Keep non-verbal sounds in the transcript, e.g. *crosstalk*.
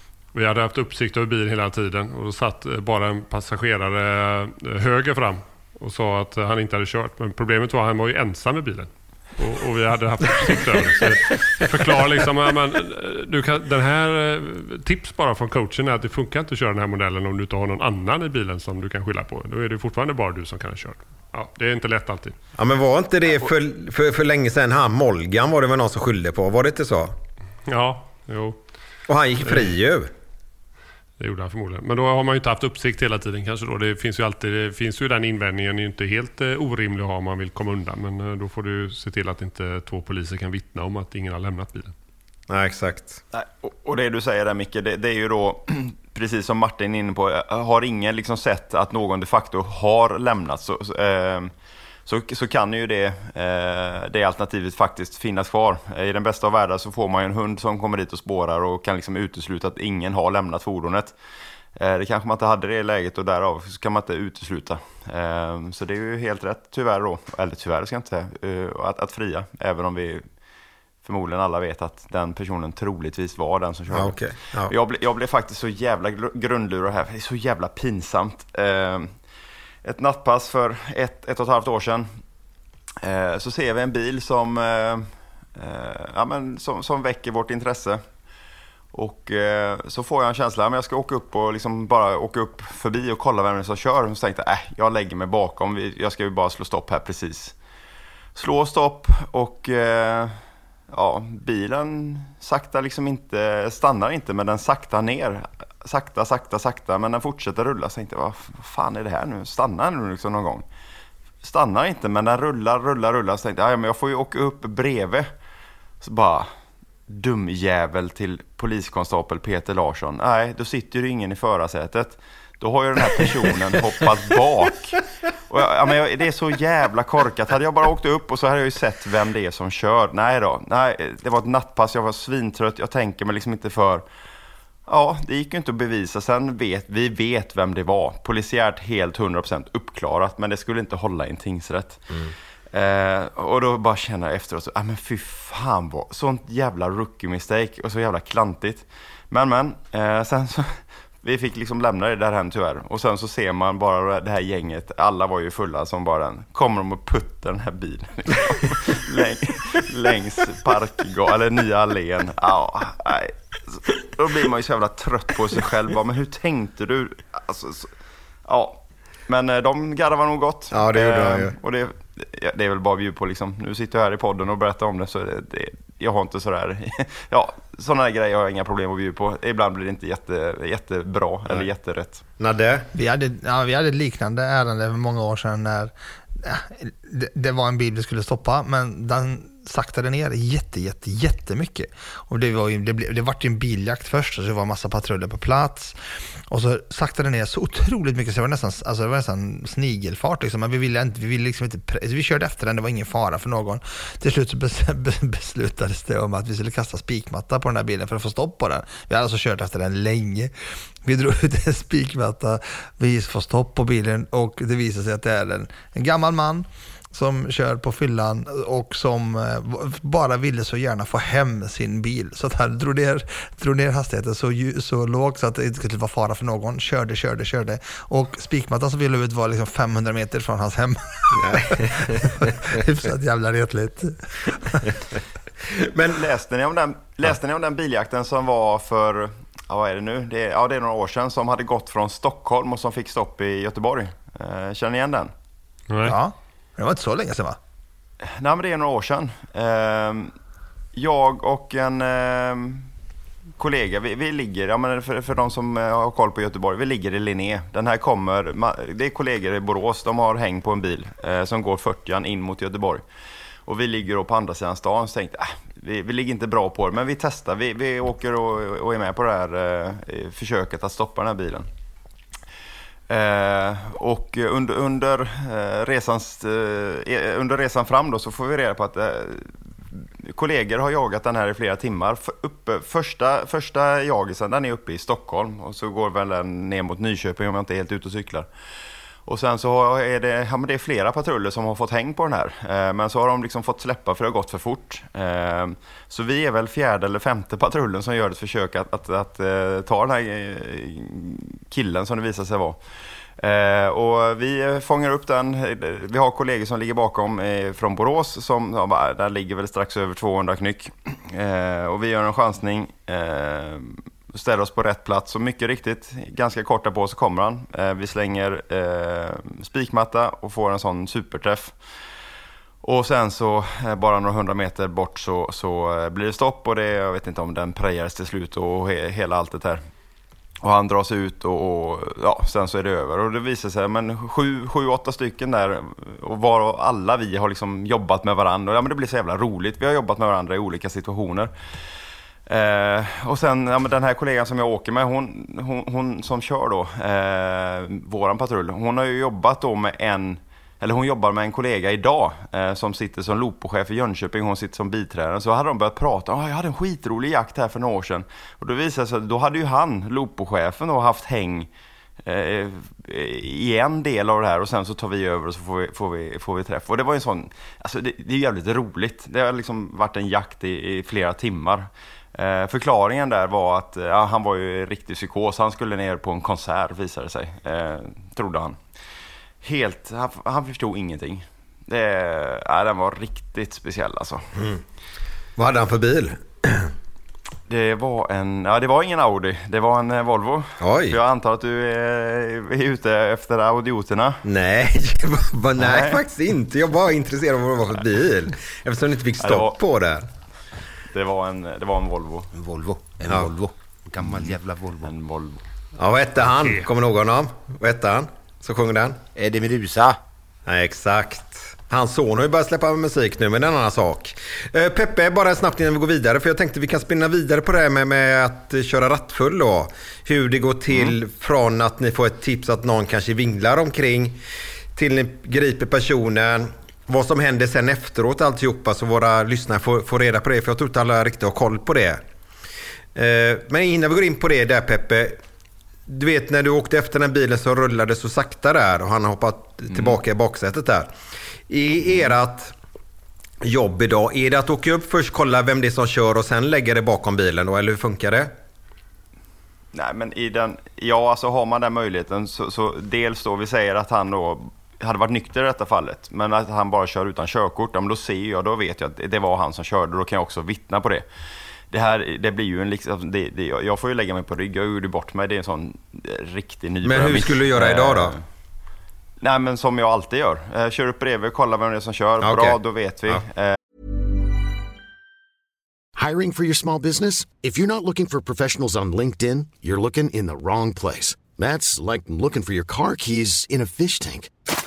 Vi hade haft uppsikt över bilen hela tiden och då satt bara en passagerare höger fram och sa att han inte hade kört. Men problemet var att han var ju ensam i bilen. Och, och vi hade haft över det. Förklara liksom, ja, men, du kan, den här eh, tips bara från coachen är att det funkar inte att köra den här modellen om du inte har någon annan i bilen som du kan skylla på. Då är det fortfarande bara du som kan ha kört. Ja, det är inte lätt alltid. Ja, men var inte det för, för, för länge sedan han Molgan var det väl någon som skyllde på? Var det inte så? Ja, jo. Och han gick fri ju. Det gjorde han förmodligen. Men då har man ju inte haft uppsikt hela tiden kanske då. Det finns ju alltid, det finns ju den invändningen, är ju inte helt eh, orimlig att ha om man vill komma undan. Men eh, då får du se till att inte två poliser kan vittna om att ingen har lämnat bilen. Nej, exakt. Nej, och- Och det du säger där Micke, det, det är ju då, *clears throat* precis som Martin är inne på, eh, har ingen liksom sett att någon de facto har lämnat så, så, eh, så, så kan ju det, eh, det alternativet faktiskt finnas kvar. I den bästa av världar så får man ju en hund som kommer dit och spårar och kan liksom utesluta att ingen har lämnat fordonet. Eh, Det kanske man inte hade det läget och därav så kan man inte utesluta. Eh, Så det är ju helt rätt tyvärr då, eller tyvärr ska jag inte säga, eh, att, att fria. Även om vi förmodligen alla vet att den personen troligtvis var den som körde. Ja, okej. Ja. Jag, ble, jag blev faktiskt så jävla gr- grundlurad här, det är så jävla pinsamt. Ett nattpass för ett, ett och ett halvt år sedan. Eh, så ser vi en bil som, eh, eh, ja, men som, som väcker vårt intresse. Och eh, så får jag en känsla, men jag ska åka upp och liksom bara åka upp förbi och kolla vem det är som kör. Och så tänkte jag, äh, jag lägger mig bakom, jag ska ju bara slå stopp här precis. Slå stopp och eh, ja, bilen sakta liksom inte, stannar inte men den saktar ner. Sakta, sakta, sakta men den fortsätter rulla. Så tänkte jag, vad vad fan är det här nu? Stannar den nu liksom någon gång? Stannar inte men den rullar, rullar, rullar. Så tänkte jag, ja, men jag får ju åka upp bredvid. Så bara, dumjävel till poliskonstapel Peter Larsson. Nej, då sitter ju ingen i förarsätet. Då har ju den här personen *laughs* hoppat bak. Och jag, ja, men jag, det är så jävla korkat. Hade jag bara åkt upp och så hade jag ju sett vem det är som kör. Nej då, nej, det var ett nattpass, jag var svintrött, jag tänker mig liksom inte för. Ja, det gick ju inte att bevisa. Sen vet vi vet vem det var. Polisiärt helt 100% uppklarat, men det skulle inte hålla i en tingsrätt. Eh, och då bara känner jag efteråt, ah, men fy fan vad, sånt jävla rookie mistake och så jävla klantigt. Men men, eh, sen så, *laughs* vi fick liksom lämna det där hem tyvärr. Och sen så ser man bara det här gänget, alla var ju fulla som bara den. Kommer de och puttar den här bilen *laughs* liksom, läng, längs parkgatan, eller nya allén. Ah, nej. Då blir man ju så jävla trött på sig själv. Bara, Men hur tänkte du? Alltså, så, ja. Men eh, de garvar nog gott. Ja, det gjorde de Eh, ju. Och det, är väl bara att bjuda på liksom. Nu sitter jag här i podden och berättar om det så det, det, jag har inte sådär, *laughs* ja sådana här grejer har jag inga problem att bjuda på. Ibland blir det inte jätte, jättebra eller jätterätt. Nadde? Vi hade, ja, vi hade ett liknande ärende för många år sedan när ja, det, det var en bil vi skulle stoppa, men den saktade ner jätte, jätte, jättemycket. Och det var ju, det, blev, det vart ju en biljakt först, så det var en massa patruller på plats. Och så saktade det ner så otroligt mycket så det var nästan, alltså det var nästan snigelfart. Liksom. Men vi ville, inte, vi ville liksom inte, vi körde efter den, det var ingen fara för någon. Till slut så bes- *laughs* be- beslutades det om att vi skulle kasta spikmatta på den här bilen för att få stopp på den. Vi hade alltså kört efter den länge. Vi drog ut en spikmatta, vi får stopp på bilen och det visade sig att det är en, en gammal man som kör på fyllan och som eh, bara ville så gärna få hem sin bil. Så att han drog ner, drog ner hastigheten så, så lågt så att det inte skulle vara fara för någon. Körde, körde, körde. Och spikmattan som ville ut var liksom 500 meter från hans hem. *laughs* Hyfsat jävla retligt. *laughs* Men Läste ni om den, läste ni om den biljakten som var för, ja, vad är det nu? Det är, ja, det är några år sedan som hade gått från Stockholm och som fick stopp i Göteborg. Eh, känner ni igen den? Nej. Ja, det var inte så länge sedan va? Nej, men det är några år sedan. Ehm, jag och en ehm, kollega, vi, vi ligger, ja, men för, för de som eh, har koll på Göteborg, vi ligger i Linné. Den här kommer, det är kollegor i Borås, de har häng på en bil eh, som går 40 in mot Göteborg. Och vi ligger då på andra sidan stan, så tänkte jag, äh, vi, vi ligger inte bra på det, men vi testar. Vi, vi åker och, och är med på det här eh, försöket att stoppa den här bilen. Eh, och under, under, eh, resans, eh, e-, under resan fram då så får vi reda på att eh, kollegor har jagat den här i flera timmar. F- uppe, första, första jagisen den är uppe i Stockholm och så går väl den ner mot Nyköping om jag inte är helt ute och cyklar. Och sen så är det, ja, men det är flera patruller som har fått häng på den här. Eh, men så har de liksom fått släppa för det har gått för fort. Eh, så vi är väl fjärde eller femte patrullen som gör ett försök att, att, att, eh, ta den här eh, killen som det visar sig vara. Eh, och vi fångar upp den. Vi har kollegor som ligger bakom eh, från Borås som ja, bara, där ligger väl strax över 200 knyck. Och vi gör en chansning, ställer oss på rätt plats och mycket riktigt, ganska kort på så kommer han. Eh, vi slänger eh, spikmatta och får en sån superträff. Och sen så eh, bara några hundra meter bort så, så eh, blir det stopp och det, jag vet inte om den prejades till slut och he, hela allt det här. Och han dras ut och, och, ja, sen så är det över. Och det visar sig, men sju, sju, åtta stycken där och var alla vi har liksom jobbat med varandra. Och ja, men det blir så jävla roligt. Vi har jobbat med varandra i olika situationer. Eh, och sen ja, men den här kollegan som jag åker med, hon, hon, hon som kör då, eh, våran patrull, hon har ju jobbat då med en eller hon jobbar med en kollega idag eh, som sitter som lopochef i Jönköping, hon sitter som biträdare. Så hade de börjat prata, oh, jag hade en skitrolig jakt här för några år sedan. Och då visade det sig, då hade ju han, lopochefen, då haft häng eh, i en del av det här och sen så tar vi över och så får vi, får vi, får vi träff. Och det var en sån, alltså det, det är jävligt roligt. Det har liksom varit en jakt i, i flera timmar. Eh, förklaringen där var att ja, han var ju riktig psykos, han skulle ner på en konsert visade det sig, eh, trodde han helt, han, han förstod ingenting. Det, ja, den var riktigt speciell alltså. Mm. Vad hade han för bil? *clears throat* Det var en, ja det var ingen Audi, det var en eh, Volvo. Oj. För jag antar att du är, är ute efter audioterna? Nej, *laughs* nej, nej, faktiskt inte. Jag var intresserad av vad det var för bil. Eftersom du inte fick stopp ja, var, på det. Det var en, det var en Volvo. En Volvo. En ja. Volvo. En gammal jävla Volvo. En Volvo. Ja, vad hette han? Kommer du ihåg honom? Vad hette han? Så sjunger den? Eddie Medusa. Nej, exakt. Hans son har ju börjat släppa musik nu, men det är en annan sak. Eh, Peppe, bara snabbt innan vi går vidare, för jag tänkte vi kan spinna vidare på det här med, med att köra rattfull då. Hur det går till mm. från att ni får ett tips att någon kanske vinglar omkring till ni griper personen. Vad som händer sen efteråt alltihopa så våra lyssnare får, får reda på det, för jag tror inte alla riktigt har koll på det. Eh, men innan vi går in på det där Peppe, du vet när du åkte efter den bilen som rullade så sakta där och han har hoppat mm. tillbaka i baksätet där. I ert jobb idag, är det att åka upp först, kolla vem det är som kör och sen lägga det bakom bilen då, eller hur funkar det? Nej, men i den, ja, alltså har man den möjligheten så, så dels då, vi säger att han då hade varit nykter i detta fallet, men att han bara kör utan körkort, ja, men då ser jag, då vet jag att det var han som körde och då kan jag också vittna på det det här det blir ju en liksom, det, det, jag får ju lägga mig på rygg, jag gjorde bort mig, det är en sån riktig nybörjare. Men hur skulle du göra idag då? Eh, nej men som jag alltid gör. Eh, kör upp bredvid, kolla vem det är som kör. Okay. Bra, då vet vi. Ja. Eh. Hiring for your small business? If you're not looking for professionals on LinkedIn, you're looking in the wrong place. That's like looking for your car keys in a fish tank.